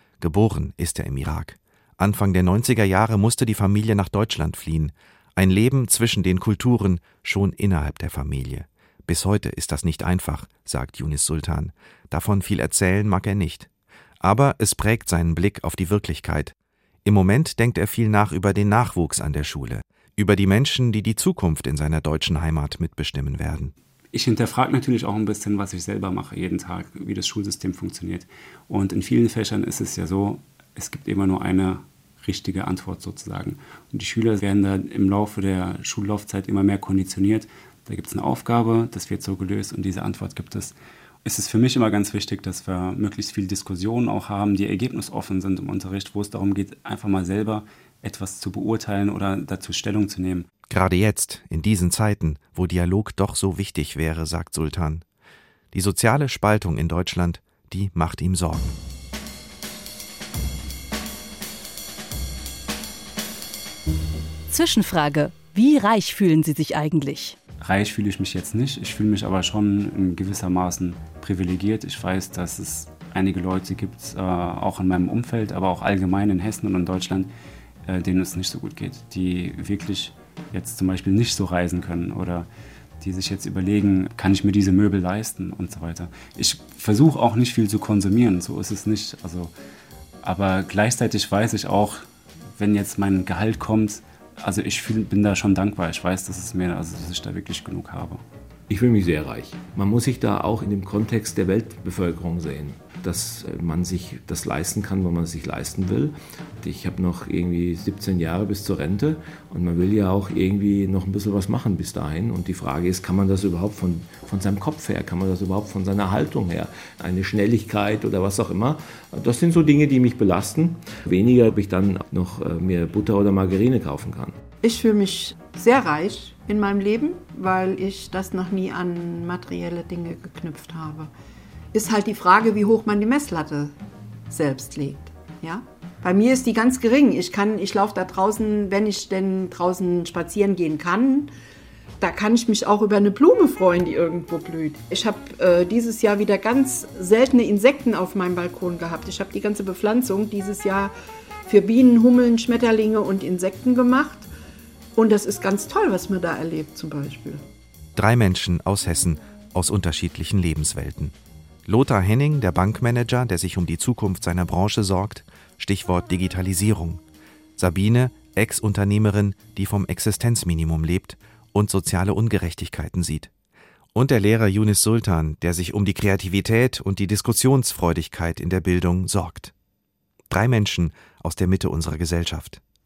Geboren ist er im Irak. Anfang der 90er Jahre musste die Familie nach Deutschland fliehen. Ein Leben zwischen den Kulturen, schon innerhalb der Familie. Bis heute ist das nicht einfach, sagt Yunis Sultan. Davon viel erzählen mag er nicht. Aber es prägt seinen Blick auf die Wirklichkeit. Im Moment denkt er viel nach über den Nachwuchs an der Schule, über die Menschen, die die Zukunft in seiner deutschen Heimat mitbestimmen werden. Ich hinterfrage natürlich auch ein bisschen, was ich selber mache jeden Tag, wie das Schulsystem funktioniert. Und in vielen Fächern ist es ja so, es gibt immer nur eine richtige Antwort sozusagen. Und die Schüler werden dann im Laufe der Schullaufzeit immer mehr konditioniert. Da gibt es eine Aufgabe, das wird so gelöst und diese Antwort gibt es. Es ist für mich immer ganz wichtig, dass wir möglichst viel Diskussionen auch haben, die ergebnisoffen sind im Unterricht, wo es darum geht, einfach mal selber etwas zu beurteilen oder dazu Stellung zu nehmen. Gerade jetzt, in diesen Zeiten, wo Dialog doch so wichtig wäre, sagt Sultan. Die soziale Spaltung in Deutschland, die macht ihm Sorgen. Zwischenfrage. Wie reich fühlen Sie sich eigentlich? Reich fühle ich mich jetzt nicht. Ich fühle mich aber schon in gewissermaßen privilegiert. Ich weiß, dass es einige Leute gibt, äh, auch in meinem Umfeld, aber auch allgemein in Hessen und in Deutschland, äh, denen es nicht so gut geht, die wirklich jetzt zum Beispiel nicht so reisen können oder die sich jetzt überlegen, kann ich mir diese Möbel leisten und so weiter. Ich versuche auch nicht viel zu konsumieren, so ist es nicht. Also, aber gleichzeitig weiß ich auch, wenn jetzt mein Gehalt kommt, also ich fühl, bin da schon dankbar. Ich weiß, dass es mir, also dass ich da wirklich genug habe. Ich fühle mich sehr reich. Man muss sich da auch in dem Kontext der Weltbevölkerung sehen, dass äh, man sich das leisten kann, was man sich leisten will. Ich habe noch irgendwie 17 Jahre bis zur Rente und man will ja auch irgendwie noch ein bisschen was machen bis dahin. Und die Frage ist, kann man das überhaupt von, von seinem Kopf her, kann man das überhaupt von seiner Haltung her, eine Schnelligkeit oder was auch immer. Das sind so Dinge, die mich belasten. Weniger, ob ich dann noch äh, mir Butter oder Margarine kaufen kann. Ich fühle mich sehr reich in meinem Leben, weil ich das noch nie an materielle Dinge geknüpft habe. Ist halt die Frage, wie hoch man die Messlatte selbst legt. Ja? Bei mir ist die ganz gering. Ich, ich laufe da draußen, wenn ich denn draußen spazieren gehen kann, da kann ich mich auch über eine Blume freuen, die irgendwo blüht. Ich habe äh, dieses Jahr wieder ganz seltene Insekten auf meinem Balkon gehabt. Ich habe die ganze Bepflanzung dieses Jahr für Bienen, Hummeln, Schmetterlinge und Insekten gemacht. Und das ist ganz toll, was man da erlebt zum Beispiel. Drei Menschen aus Hessen, aus unterschiedlichen Lebenswelten. Lothar Henning, der Bankmanager, der sich um die Zukunft seiner Branche sorgt, Stichwort Digitalisierung. Sabine, Ex-Unternehmerin, die vom Existenzminimum lebt und soziale Ungerechtigkeiten sieht. Und der Lehrer Yunis Sultan, der sich um die Kreativität und die Diskussionsfreudigkeit in der Bildung sorgt. Drei Menschen aus der Mitte unserer Gesellschaft.